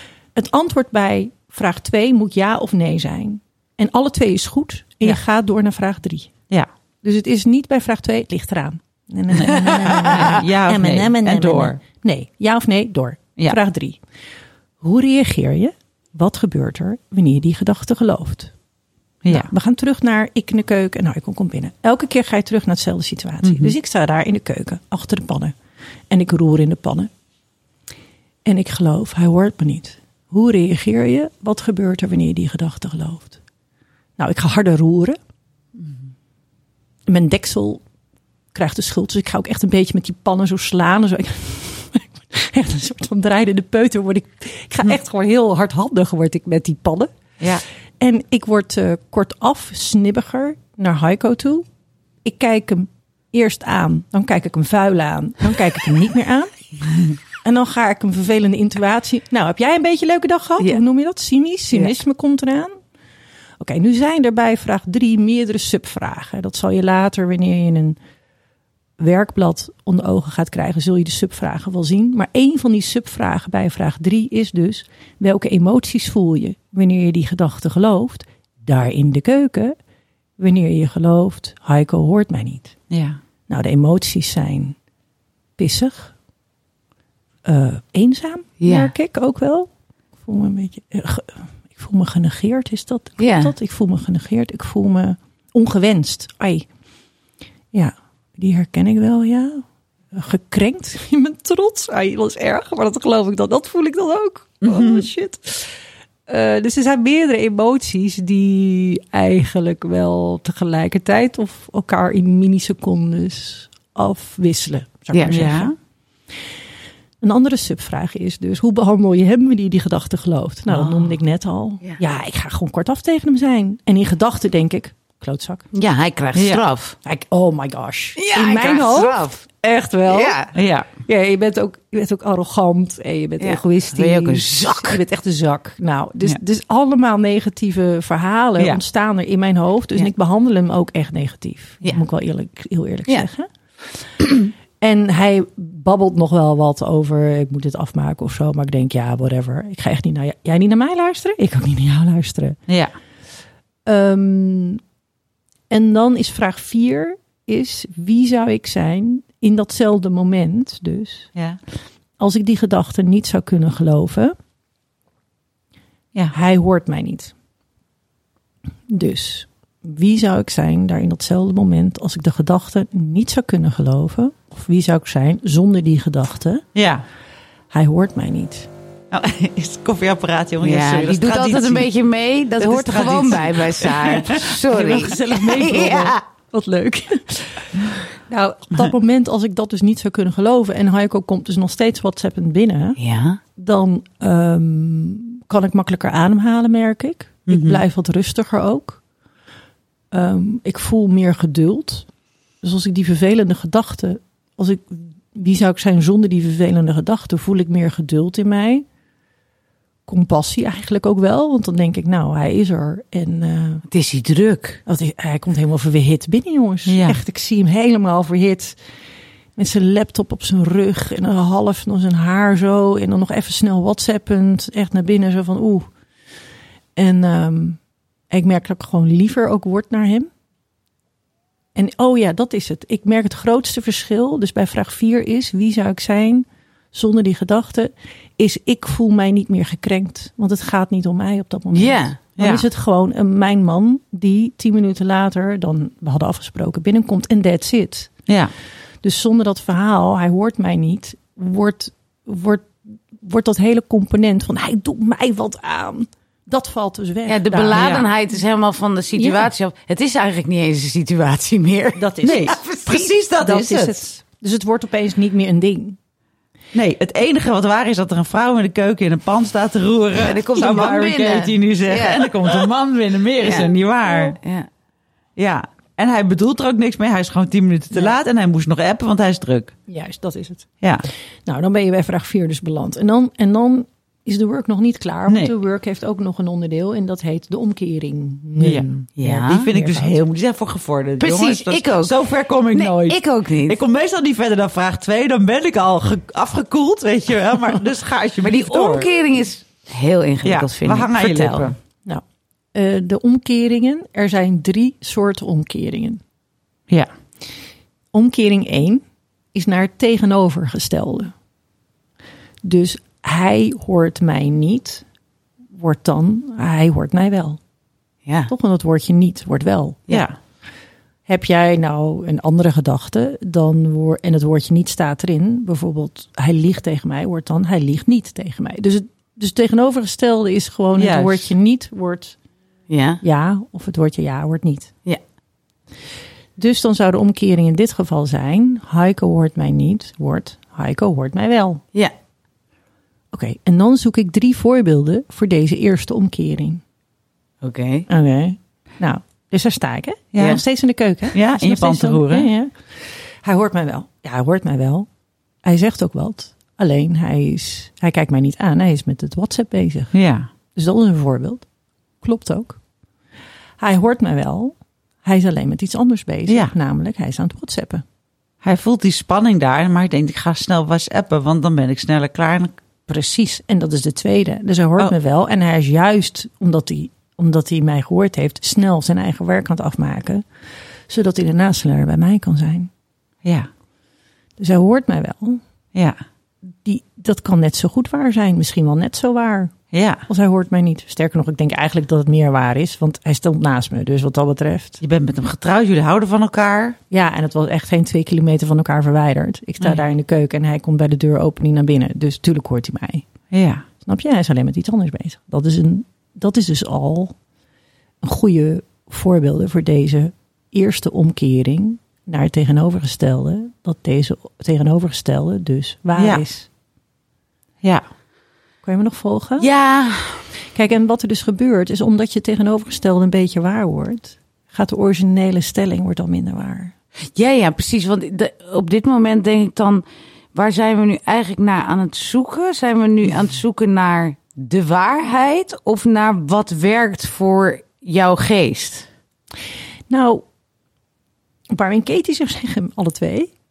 Het antwoord bij vraag 2 moet ja of nee zijn. En alle twee is goed. Ja. En je gaat door naar vraag 3. Ja. Dus het is niet bij vraag 2, het ligt eraan. Nee, nee, nee, nee, nee, nee, nee. Ja of En nee? en en En en door. en. Nee, ja of nee, door. Ja. Vraag 3. Hoe reageer je? Wat gebeurt er wanneer je die gedachte gelooft? Ja. Nou, We gaan terug naar ik in de keuken en Heiko komt binnen. Elke keer ga je terug naar hetzelfde situatie. Dus ik sta daar in de keuken, achter de pannen. En ik roer in de pannen. En ik geloof, hij hoort me niet. Hoe reageer je? Wat gebeurt er wanneer je die gedachte gelooft? Nou, ik ga harder roeren. Mijn deksel krijgt de schuld. Dus ik ga ook echt een beetje met die pannen zo slaan. En zo. Ik, echt een soort van draaiende peuter word ik. Ik ga echt gewoon heel hardhandig word ik met die pannen. Ja. En ik word eh, kortaf, snibbiger naar Heiko toe. Ik kijk hem eerst aan, dan kijk ik hem vuil aan, dan kijk ik hem niet meer aan. En dan ga ik een vervelende intuïtie. Nou, heb jij een beetje een leuke dag gehad? Ja. Hoe noem je dat? Cynisch, cynisme komt eraan. Oké, nu zijn er bij vraag drie meerdere subvragen. Dat zal je later, wanneer je een werkblad onder ogen gaat krijgen, zul je de subvragen wel zien. Maar één van die subvragen bij vraag 3 is dus: welke emoties voel je wanneer je die gedachte gelooft? Daar in de keuken, wanneer je gelooft, Heiko hoort mij niet. Ja. Nou, de emoties zijn pissig, eh, eenzaam, Ja. merk ik ook wel. Ik voel me een beetje, eh, ge- ik voel me genegeerd, is dat? klopt Ja. dat? Ik voel me genegeerd, ik voel me ongewenst. Ai. Ja, die herken ik wel, ja. Eh, Gekrenkt in mijn trots. Ai, dat is erg, maar dat geloof ik dan. Dat voel ik dan ook. Mhm. Oh, shit. Eh, dus er zijn meerdere emoties die eigenlijk wel tegelijkertijd of elkaar in minisecondes afwisselen, zou ik Ja. maar zeggen. Ja. Een andere subvraag is dus, hoe behandel je hem die die gedachte gelooft? Nou, dat noemde ik net al. Oh. Ja. Ja. ik ga gewoon kortaf tegen hem zijn. En in gedachten denk ik, klootzak. Ja, hij krijgt Ja. straf. Ik, oh my gosh. Ja, hij in mijn krijgt hoofd. straf. Echt wel. Ja. Ja. Ja, je bent ook, je bent ook arrogant en je bent Ja. egoïstisch. Ben je ook een zak? Je bent echt een zak. Nou, dus, Ja. dus allemaal negatieve verhalen Ja. ontstaan er in mijn hoofd. Dus Ja. ik behandel hem ook echt negatief. Ja. Dat moet ik wel eerlijk, heel eerlijk Ja. zeggen. En hij babbelt nog wel wat over, ik moet dit afmaken of zo. Maar ik denk, ja, whatever. Ik ga echt niet naar jou- jij niet naar mij luisteren. Ik ook niet naar jou luisteren. Ja. Ehm, en dan is vraag vier, is wie zou ik zijn in datzelfde moment dus Ja. als ik die gedachte niet zou kunnen geloven, Ja. hij hoort mij niet. Dus wie zou ik zijn daar in datzelfde moment als ik de gedachte niet zou kunnen geloven? Of wie zou ik zijn zonder die gedachte? Ja. Hij hoort mij niet. Oh, is het koffieapparaat, jongen? ja, Oh sorry, dat die is doet altijd een traditie. beetje mee. Dat, Dat hoort er is gewoon traditie. bij bij Saar. Sorry. gezellig meebrullen. Ja. Wat leuk. nou, op dat moment als ik dat dus niet zou kunnen geloven en Heiko komt dus nog steeds WhatsAppend binnen, Ja. dan ehm, kan ik makkelijker ademhalen, merk ik. Ik blijf wat rustiger ook. Ehm, ik voel meer geduld. Dus als ik die vervelende gedachten, als ik, wie zou ik zijn zonder die vervelende gedachten, voel ik meer geduld in mij. Compassie eigenlijk ook wel, want dan denk ik, nou, hij is er. En eh, Het is die druk. dat is- hij komt helemaal verhit binnen, jongens. Ja. Echt, ik zie hem helemaal verhit. Met zijn laptop op zijn rug en een half nog zijn haar zo. En dan nog even snel whatsappend. Echt naar binnen, zo van oeh. En ehm, ik merk dat ik gewoon liever ook word naar hem. En oh ja, dat is het. Ik merk het grootste verschil. Dus bij vraag 4 is, wie zou ik zijn zonder die gedachte, is ik voel mij niet meer gekrenkt. Want het gaat niet om mij op dat moment. Ja. Dan ja. is het gewoon een, mijn man die tien minuten later dan we hadden afgesproken binnenkomt en that's it. Ja. Dus zonder dat verhaal, hij hoort mij niet, wordt, wordt, wordt dat hele component van hij doet mij wat aan. Dat valt dus weg. Ja, de daar. nou, beladenheid is helemaal van de situatie af. Het is eigenlijk niet eens een situatie meer. Dat is Nee, het. precies, dat, is, het. Dus het wordt opeens niet meer een ding. Nee, het enige wat waar is dat er een vrouw in de keuken in een pan staat te roeren. En er komt Zou een man Byron binnen. Katie nu zeggen. Ja. En er komt een man binnen. Meer is Ja. er niet waar. Ja. Ja. En hij bedoelt er ook niks mee. Hij is gewoon tien minuten te laat. En hij moest nog appen, want hij is druk. Juist, dat is het. Ja. Nou, dan ben je bij vraag 4 dus beland. En dan, en dan is de work nog niet klaar. Want Nee. de work heeft ook nog een onderdeel en dat heet de omkering. Ja. Ja. Die vind ik dus meervoud. heel moeilijk. Die zijn voor gevorderd. Precies, jongens. Dat- ik ook. Zo ver kom ik Nee, nooit. ik ook niet. Ik kom meestal niet verder dan vraag 2. Dan ben ik al ge- afgekoeld, weet je wel. Maar dus ga alsjeblieft maar die door. omkering is heel ingewikkeld, Ja, vind we ik. hangen aan je Vertel. lippen. Nou, eh, de omkeringen. Er zijn drie soorten omkeringen. Ja. Omkering 1 is naar het tegenovergestelde. Dus hij hoort mij niet, wordt dan hij hoort mij wel. Ja. Toch? Want dat woordje niet wordt wel. Ja. Heb jij nou een andere gedachte dan woor- en het woordje niet staat erin, bijvoorbeeld hij liegt tegen mij, wordt dan hij liegt niet tegen mij. Dus het dus het tegenovergestelde is gewoon Juist. het woordje niet wordt Ja. ja of het woordje ja wordt niet. Ja. Dus dan zou de omkering in dit geval zijn: Heiko hoort mij niet, wordt Heiko hoort mij wel. Oké, Ja. en dan zoek ik drie voorbeelden voor deze eerste omkering. Oké. Oké. Nou, dus daar sta ik, hè? Ja. Ja. Nog steeds in de keuken. hè? Ja, Is in je nog steeds pan te zo- roeren. Ja, ja. Hij hoort mij wel. Ja, hij hoort mij wel. Hij zegt ook wat. Alleen hij, is, hij kijkt mij niet aan. Hij is met het WhatsApp bezig. Ja. Dus dat is een voorbeeld. Klopt ook. Hij hoort mij wel. Hij is alleen met iets anders bezig. Ja. Namelijk, hij is aan het WhatsAppen. Hij voelt die spanning daar, maar hij denkt, ik ga snel whatsappen, want dan ben ik sneller klaar. En- Precies. En dat is de tweede. Dus hij hoort Oh. me wel. En hij is juist, omdat hij, omdat hij mij gehoord heeft, snel zijn eigen werk aan het afmaken. Zodat hij daarna sneller bij mij kan zijn. Ja, Dus hij hoort mij wel. ja, Die, dat kan net zo goed waar zijn. Misschien wel net zo waar. ja. Als hij hoort mij niet. Sterker nog, ik denk eigenlijk dat het meer waar is. Want hij stond naast me. Dus wat dat betreft. Je bent met hem getrouwd, jullie houden van elkaar. Ja, en het was echt geen twee kilometer van elkaar verwijderd. Ik sta Nee. daar in de keuken en hij komt bij de deuropening naar binnen. Dus tuurlijk hoort hij mij. Ja, Snap je? Hij is alleen met iets anders bezig. Dat is, een, dat is dus al een goede voorbeelden voor deze eerste omkering naar het tegenovergestelde. Dat deze tegenovergestelde dus waar Ja. is. ja, Kun je me nog volgen? Ja. Kijk, en wat er dus gebeurt is omdat je het tegenovergestelde een beetje waar wordt, gaat de originele stelling wordt dan minder waar. Ja, ja, precies. Want de- op dit moment denk ik dan, waar zijn we nu eigenlijk naar aan het zoeken? Zijn we nu aan het zoeken naar de waarheid of naar wat werkt voor jouw geest? Nou, Barry en Katie zou zeggen, alle twee.